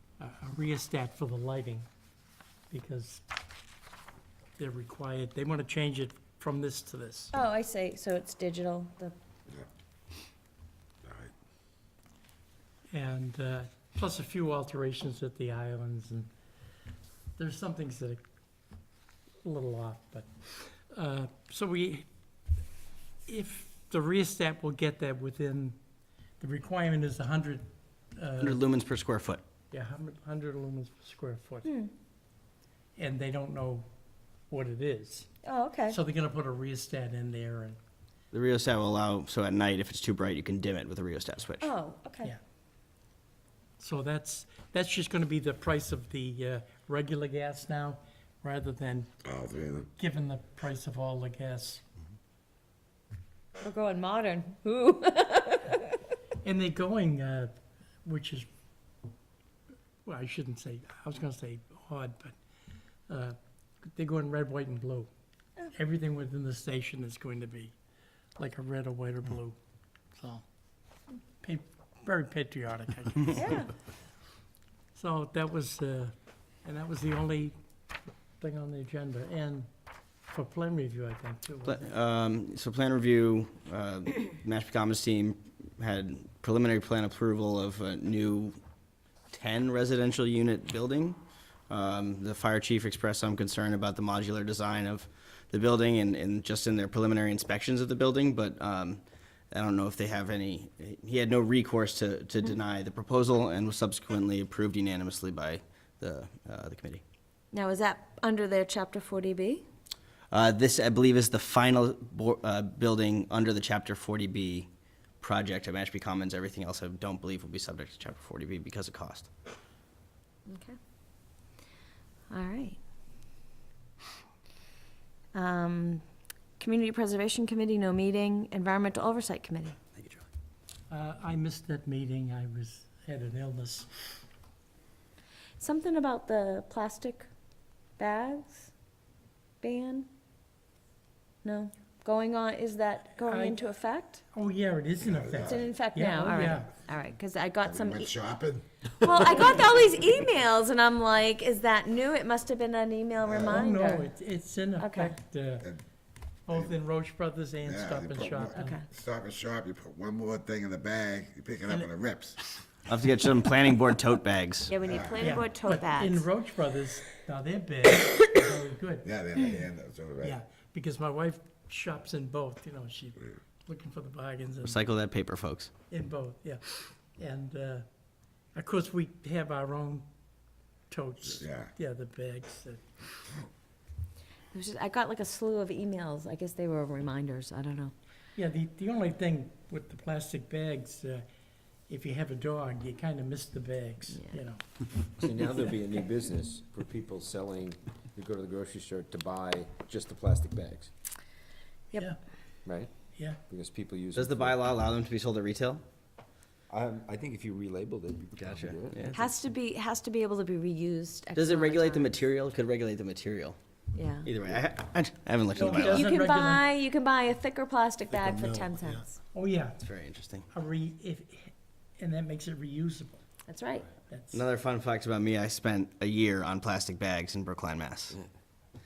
a a rheostat for the lighting, because they're required, they want to change it from this to this. Oh, I see, so it's digital, the, And uh, plus a few alterations at the islands, and there's some things that are a little off, but, uh, so we, if the rheostat will get that within, the requirement is 100, uh, 100 lumens per square foot. yeah, 100 lumens per square foot, hmm, and they don't know what it is. oh, okay, So they're gonna put a rheostat in there and, The rheostat will allow, so at night, if it's too bright, you can dim it with a rheostat switch. oh, okay, Yeah. so that's, that's just gonna be the price of the, uh, regular gas now, rather than All three of them. giving the price of all the gas. we're going modern, ooh, And they're going, uh, which is, well, I shouldn't say, I was gonna say odd, but, uh, they're going red, white, and blue. Everything within the station is going to be like a red or white or blue, so. pa- Very patriotic, I guess. yeah, So that was, uh, and that was the only thing on the agenda, and for plan review, I think, too. Pla- wasn't it? um, So plan review, uh, Mashpee Commons team had preliminary plan approval of a new 10 residential unit building. Um, The fire chief expressed some concern about the modular design of the building and, and just in their preliminary inspections of the building, but um, I don't know if they have any, he had no recourse to, to deny the proposal and was subsequently approved unanimously by the, uh, the committee. now is that under their chapter forty B? Uh, This, I believe, is the final bo- uh, building under the Chapter 40B project at Mashpee Commons. Everything else, I don't believe, will be subject to Chapter 40B because of cost. Okay. All right. Um, Community Preservation Committee, no meeting, Environmental Oversight Committee, Thank you, Charlie. Uh, I missed that meeting, I was, had an illness. something about the plastic bags ban? No, going on, is that I- going into effect? Oh, yeah, it is in It's effect. in effect Yeah, now, oh, all right, yeah. all right, because I got some. We e- went shopping. Well, I got all these emails, and I'm like, is that new? It must have been an email Oh, no, reminder. it's, it's in Okay. effect, uh, And- both in Roche Brothers and Yeah, Stop they and put Shop. one- Okay. Stop and shop, you put one more thing in the bag, you pick it up and it rips. I'll have to get some planning board tote bags. Yeah, we need Yeah, planning board but tote In bags. Roche Brothers, now they're big, very good. Yeah, they had the end, that's all Yeah, right. because my wife shops in both, you know, she's looking for the bargains and. Recycle that paper, folks. In both, yeah. And, uh, of course, we have our own totes. Yeah. Yeah, the bags. uh, that- It was just- I got like a slew of emails. I guess they were reminders. I don't know. Yeah, the, the only thing with the plastic bags, uh, if you have a dog, you kind of miss the bags, you know. See, now there'll be a new business for people selling, you go to the grocery store to buy just the plastic bags, Yep. Yeah, right? Yeah, Because people use. Does the them for- bylaw allow them to be sold at retail? Um, I think if you relabeled it, you could probably do it. Yeah. Has to be, has to be able to be reused. X Does it amount of regulate the time. material? Could regulate the material. Yeah. Either way, I, I I haven't looked at the Yeah. bylaw. You Doesn't can regulate- buy, you can buy a thicker plastic bag for ten cents. oh, yeah, It's very interesting. a re, if, and that makes it reusable. That's right. That's, Another fun fact about me, I spent a year on plastic bags in Brookline, Mass. Mm.